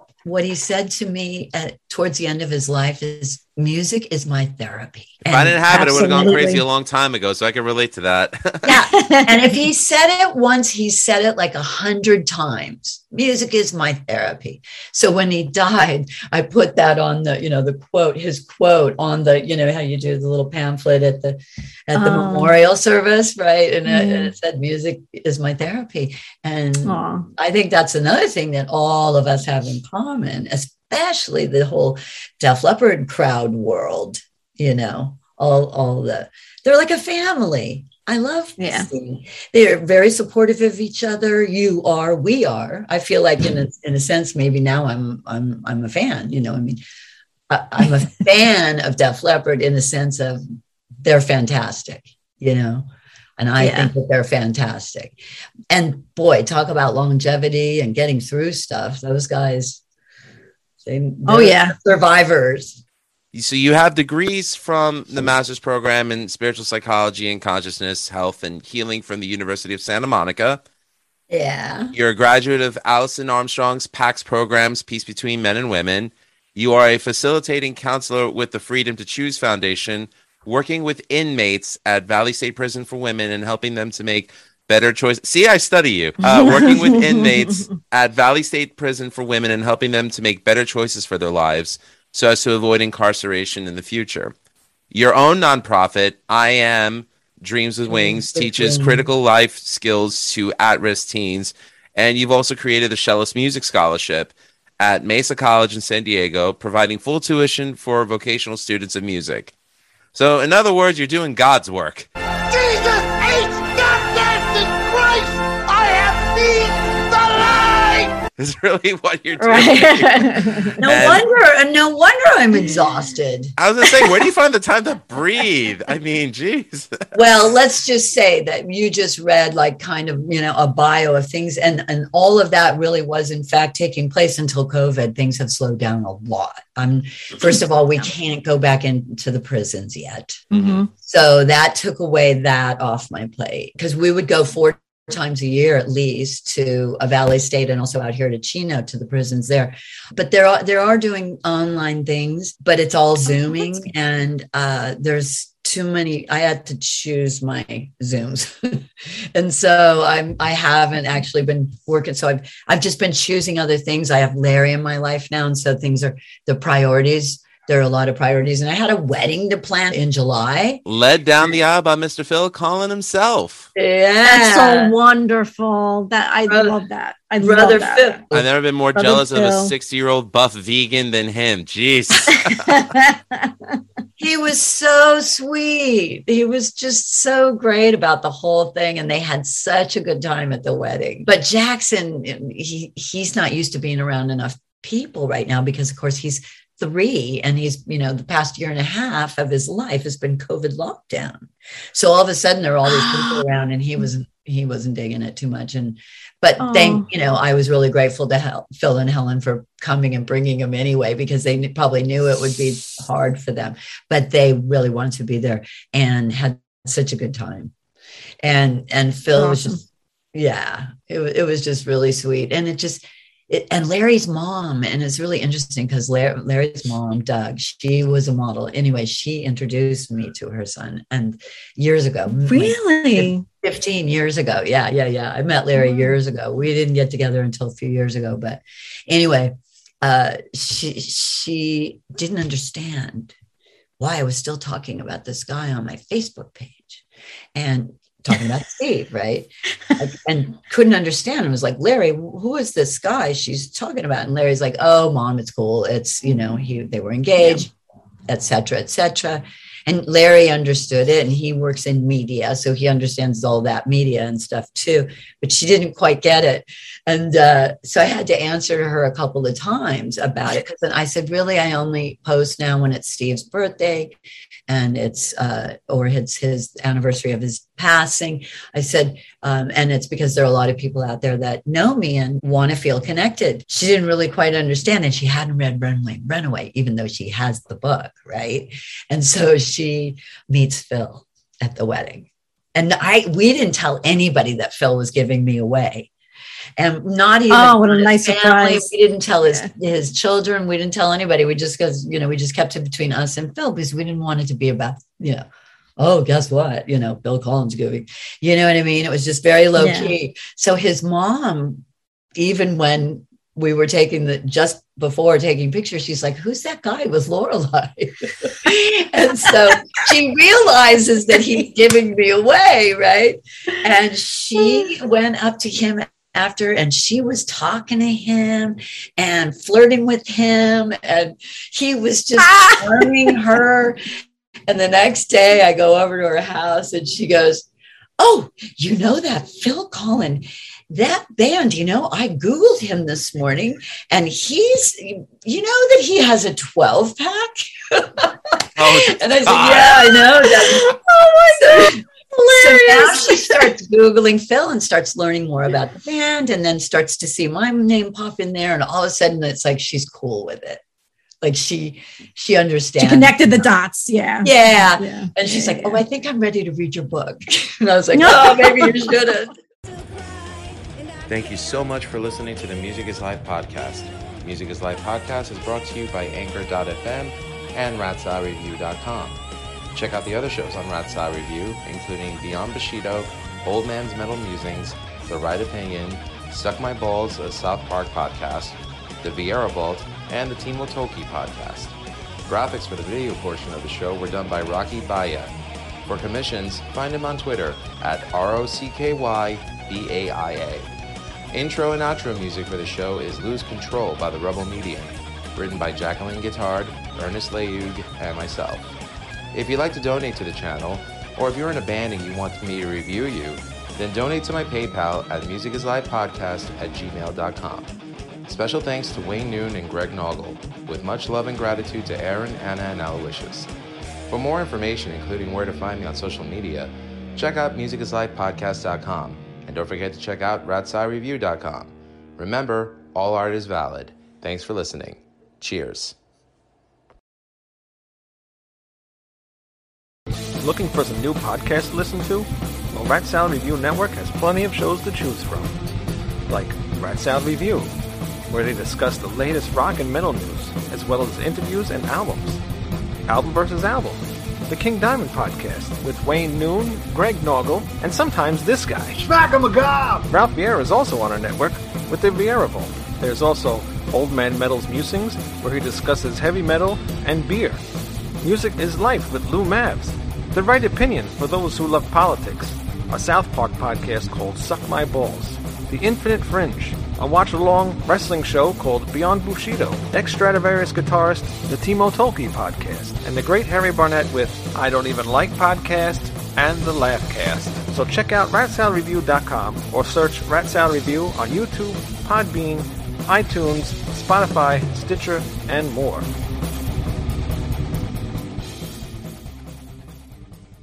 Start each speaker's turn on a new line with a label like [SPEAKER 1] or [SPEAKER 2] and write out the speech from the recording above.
[SPEAKER 1] what he said to me at towards the end of his life is music is my therapy.
[SPEAKER 2] If I didn't have it, it would have gone crazy a long time ago. So I can relate to that.
[SPEAKER 1] yeah. and if he said it once, he said it like a hundred times. Music is my therapy. So when he died, I put that on the, you know, the quote, his quote on the, you know, how you do the little pamphlet at the at the
[SPEAKER 3] Oh.
[SPEAKER 1] memorial service, right? And, it,
[SPEAKER 3] Mhm.
[SPEAKER 1] and it said, "Music is my therapy." And
[SPEAKER 3] Aw.
[SPEAKER 1] I think that's another thing that all of us have in common, especially the whole Def Leppard crowd world. You know, all all the they're like a family. I love
[SPEAKER 3] Yeah.
[SPEAKER 1] seeing- They're very supportive of each other. You are, we are. I feel like in a in a sense, maybe now I'm I'm I'm a fan. You know, I mean, I, I'm a fan of Def Leppard in the sense of they're fantastic. You know. And I
[SPEAKER 3] Yeah.
[SPEAKER 1] think that they're fantastic. And boy, talk about longevity and getting through stuff. Those guys, they,
[SPEAKER 3] Oh, yeah.
[SPEAKER 1] survivors.
[SPEAKER 2] so you have degrees from the master's program in spiritual psychology and consciousness health and healing from the university of santa monica
[SPEAKER 1] Yeah.
[SPEAKER 2] you're a graduate of alison armstrong's pax programs peace between men and women you are a facilitating counselor with the freedom to choose foundation working with inmates at valley state prison for women and helping them to make better choices see i study you uh, working with inmates at valley state prison for women and helping them to make better choices for their lives so as to avoid incarceration in the future. Your own nonprofit, I Am Dreams with Wings, teaches critical life skills to at risk teens. And you've also created the Shellist Music Scholarship at Mesa College in San Diego, providing full tuition for vocational students of music. So, in other words, you're doing God's work.
[SPEAKER 4] Jesus
[SPEAKER 2] Is really what you're doing.
[SPEAKER 3] Right.
[SPEAKER 1] No
[SPEAKER 2] And-
[SPEAKER 1] wonder, no wonder I'm exhausted.
[SPEAKER 2] I was gonna say, where do you find the time to breathe? I mean, jeez.
[SPEAKER 1] Well, let's just say that you just read like kind of, you know, a bio of things and and all of that really was in fact taking place until COVID. Things have slowed down a lot. Um first of all, we can't go back into the prisons yet.
[SPEAKER 3] Mhm.
[SPEAKER 1] So that took away that off my plate because we would go four times a year at least to a Valley State and also out here to Chino to the prisons there. But there are there are doing online things, but it's all zooming and uh, there's too many. I had to choose my zooms, and so I'm I haven't actually been working. So I've I've just been choosing other things. I have Larry in my life now, and so things are the priorities. There are a lot of priorities, and I had a wedding to plan in July.
[SPEAKER 2] Led down the aisle by Mr. Phil Collen himself.
[SPEAKER 1] Yeah,
[SPEAKER 3] That's so wonderful. That I
[SPEAKER 1] Brother-
[SPEAKER 3] love that. I
[SPEAKER 1] brother
[SPEAKER 3] love
[SPEAKER 1] Phil.
[SPEAKER 3] that.
[SPEAKER 2] I've never been more
[SPEAKER 3] Brother
[SPEAKER 2] jealous of a
[SPEAKER 3] Phil.
[SPEAKER 2] 60 year old buff vegan than him. Jeez.
[SPEAKER 1] He was so sweet. He was just so great about the whole thing, and they had such a good time at the wedding. But Jackson, he he's not used to being around enough people right now because, of course, he's three, and he's you know the past year and a half of his life has been COVID lockdown. So all of a sudden there are all these people around, and he wasn't he wasn't digging it too much. And but
[SPEAKER 3] Oh.
[SPEAKER 1] thank you know I was really grateful to help Phil and Helen for coming and bringing him anyway because they probably knew it would be hard for them but they really wanted to be there and had such a good time. And and Phil was just yeah, it, it was just really sweet. And it just it, and Larry's mom, and it's really interesting because Larry, Larry's mom, Doug, she was a model. Anyway, she introduced me to her son, and years ago, like
[SPEAKER 3] really?
[SPEAKER 1] 15 years ago. Yeah, yeah, yeah. I met Larry years ago. We didn't get together until a few years ago, but anyway, uh, she she didn't understand why I was still talking about this guy on my Facebook page and talking about Steve, right? And couldn't understand. I was like, Larry, who is this guy she's talking about? And Larry's like, oh, mom, it's cool. It's you know, he they were engaged, et etc. et. And Larry understood it and he works in media. So he understands all that media and stuff too. But she didn't quite get it. And uh, so I had to answer her a couple of times about it. Because I said, really, I only post now when it's Steve's birthday and it's uh, or it's his anniversary of his passing. I said, um, and it's because there are a lot of people out there that know me and want to feel connected. She didn't really quite understand, and she hadn't read Runaway Runaway, even though she has the book, right? And so she meets Phil at the wedding, and I we didn't tell anybody that Phil was giving me away and not even
[SPEAKER 3] Oh, what a nice
[SPEAKER 1] family.
[SPEAKER 3] surprise.
[SPEAKER 1] We didn't tell his
[SPEAKER 3] Yeah.
[SPEAKER 1] his children. We didn't tell anybody. We just because you know we just kept it between us and Phil because we didn't want it to be about you know. Oh, guess what? You know, Phil Collen's giving. You know what I mean? It was just very low
[SPEAKER 3] Yeah.
[SPEAKER 1] key. So his mom, even when we were taking the just before taking pictures, she's like, "Who's that guy with Lorelei?" and so she realizes that he's giving me away, right? And she went up to him after and she was talking to him and flirting with him and he was just ah. charming her. And the next day i go over to her house and she goes oh you know that phil collen that band you know i googled him this morning and he's you know that he has a 12 pack?
[SPEAKER 2] Oh,
[SPEAKER 1] and i said
[SPEAKER 2] God.
[SPEAKER 1] yeah i know that
[SPEAKER 3] Oh my
[SPEAKER 1] so, so now she starts Googling Phil and starts learning more about the band and then starts to see my name pop in there. And all of a sudden it's like she's cool with it. Like she she understands.
[SPEAKER 3] She
[SPEAKER 1] understands.
[SPEAKER 3] connected the dots. Yeah.
[SPEAKER 1] Yeah.
[SPEAKER 3] Yeah.
[SPEAKER 1] And she's
[SPEAKER 3] Yeah,
[SPEAKER 1] like, oh,
[SPEAKER 3] yeah.
[SPEAKER 1] Oh, I think I'm ready to read your book. And I was like, Oh, maybe you shouldn't.
[SPEAKER 2] Thank you so much for listening to the Music is Life podcast. Music is Life podcast is brought to you by Anchor.fm and RatSaladReview.com. Check out the other shows on Rat Salad Review, including Beyond Bushido, Old Man's Metal Musings, The Right Opinion, Suck My Balls, a South Park podcast, The Vieira Vault, and the Timo Tolkki podcast. Graphics for the video portion of the show were done by Rocky Baia. For commissions, find him on Twitter at R-O-C-K-Y-B-A-I-A. Intro and outro music for the show is Lose Control by the Rebel Medium, written by Jacqueline Guitard, Ernest Leug, and myself. If you'd like to donate to the channel, or if you're in a band and you want me to review you, then donate to my PayPal at musicislifepodcast at gmail.com. Special thanks to Wayne Noon and Greg Noggle, with much love and gratitude to Aaron, Anna, and Aloysius. For more information, including where to find me on social media, check out musicisLifepodcast.com, and don't forget to check out RatSaladReview.com. Remember, all art is valid. Thanks for listening. Cheers.
[SPEAKER 5] Looking for some new podcasts to listen to? Well, Rat Salad Review Network has plenty of shows to choose from. Like Rat Salad Review, where they discuss the latest rock and metal news, as well as interviews and albums. Album versus Album, the King Diamond Podcast, with Wayne Noon, Greg Noggle, and sometimes this guy.
[SPEAKER 4] Smack him a gob!
[SPEAKER 5] Ralph Vieira is also on our network with the Vieira Vault. There's also Old Man Metal's Musings, where he discusses heavy metal and beer. Music is Life with Lou Mavs. The Right Opinion for those who love politics. A South Park podcast called Suck My Balls. The Infinite Fringe. A watch along wrestling show called Beyond Bushido. Ex Stratovarius guitarist, the Timo Tolkki podcast. And the great Harry Barnett with I Don't Even Like Podcast and the Laughcast. So check out ratsaladreview.com or search Rat Salad Review on YouTube, Podbean, iTunes, Spotify, Stitcher, and more.